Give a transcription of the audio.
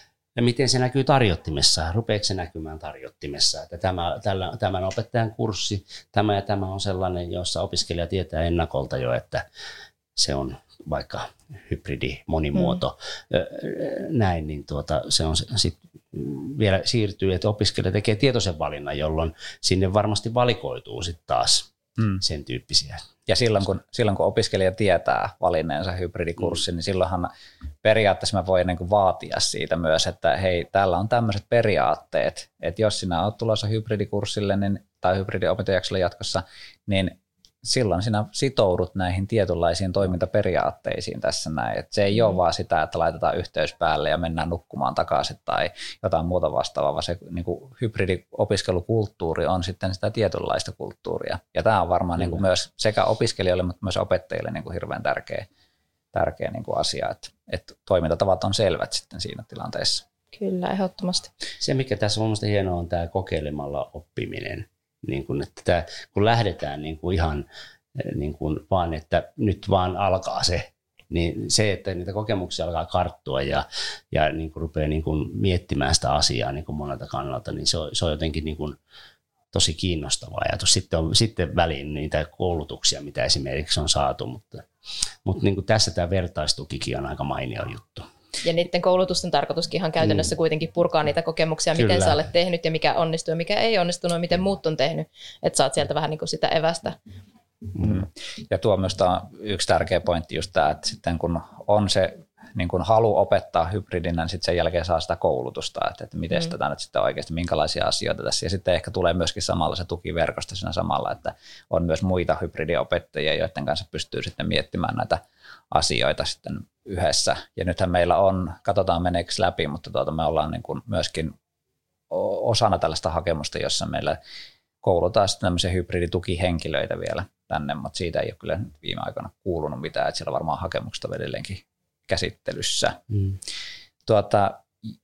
ja miten se näkyy tarjottimessa, rupeeko se näkymään tarjottimessa, että tämä, tällä, tämän opettajan kurssi, tämä ja tämä on sellainen, jossa opiskelija tietää ennakolta jo, että se on vaikka hybridi, monimuoto, mm. näin, niin tuota, se on sitten vielä siirtyy, että opiskelija tekee tietoisen valinnan, jolloin sinne varmasti valikoituu sitten taas mm. sen tyyppisiä. Ja silloin kun, silloin kun opiskelija tietää valinneensa hybridikurssin, mm. niin silloinhan periaatteessa mä voin niin vaatia siitä myös, että hei, täällä on tämmöiset periaatteet, että jos sinä olet tulossa hybridikurssille niin, tai hybridiopintojaksolle jatkossa, niin silloin sinä sitoudut näihin tietynlaisiin toimintaperiaatteisiin tässä näin. Et se ei ole vaan sitä, että laitetaan yhteys päälle ja mennään nukkumaan takaisin tai jotain muuta vastaavaa, vaan se niin kuin hybridiopiskelukulttuuri on sitten sitä tietynlaista kulttuuria. Ja tämä on varmaan niin kuin myös sekä opiskelijoille, mutta myös opettajille niin kuin hirveän tärkeä, tärkeä niin kuin asia, että, että toimintatavat on selvät sitten siinä tilanteessa. Kyllä, ehdottomasti. Se, mikä tässä on mielestäni hienoa, on tämä kokeilemalla oppiminen niin kuin, että tämä, kun lähdetään niin kuin ihan niin kuin vaan, että nyt vaan alkaa se, niin se, että niitä kokemuksia alkaa karttua ja, ja niin kuin rupeaa niin kuin miettimään sitä asiaa niin kuin monelta kannalta, niin se on, se on jotenkin niin kuin tosi kiinnostava ajatus. Sitten on sitten väliin niitä koulutuksia, mitä esimerkiksi on saatu, mutta, mutta niin kuin tässä tämä vertaistukikin on aika mainio juttu. Ja niiden koulutusten tarkoituskin ihan käytännössä mm. kuitenkin purkaa niitä kokemuksia, Kyllä. miten sä olet tehnyt ja mikä onnistuu ja mikä ei onnistunut ja miten muut on tehnyt, että saat sieltä vähän niin kuin sitä evästä. Mm. Ja tuo myös on yksi tärkeä pointti just tämä, että sitten kun on se niin kun halu opettaa hybridinä, niin sitten sen jälkeen saa sitä koulutusta, että, että miten mm. tätä nyt sitten oikeasti, minkälaisia asioita tässä. Ja sitten ehkä tulee myöskin samalla se tukiverkosto siinä samalla, että on myös muita hybridiopettajia, joiden kanssa pystyy sitten miettimään näitä asioita sitten yhdessä. Ja nythän meillä on, katsotaan meneekö läpi, mutta tuota me ollaan niin kuin myöskin osana tällaista hakemusta, jossa meillä koulutaan sitten tämmöisiä hybriditukihenkilöitä vielä tänne, mutta siitä ei ole kyllä nyt viime aikoina kuulunut mitään, että siellä varmaan hakemukset on edelleenkin käsittelyssä. Mm. Tuota,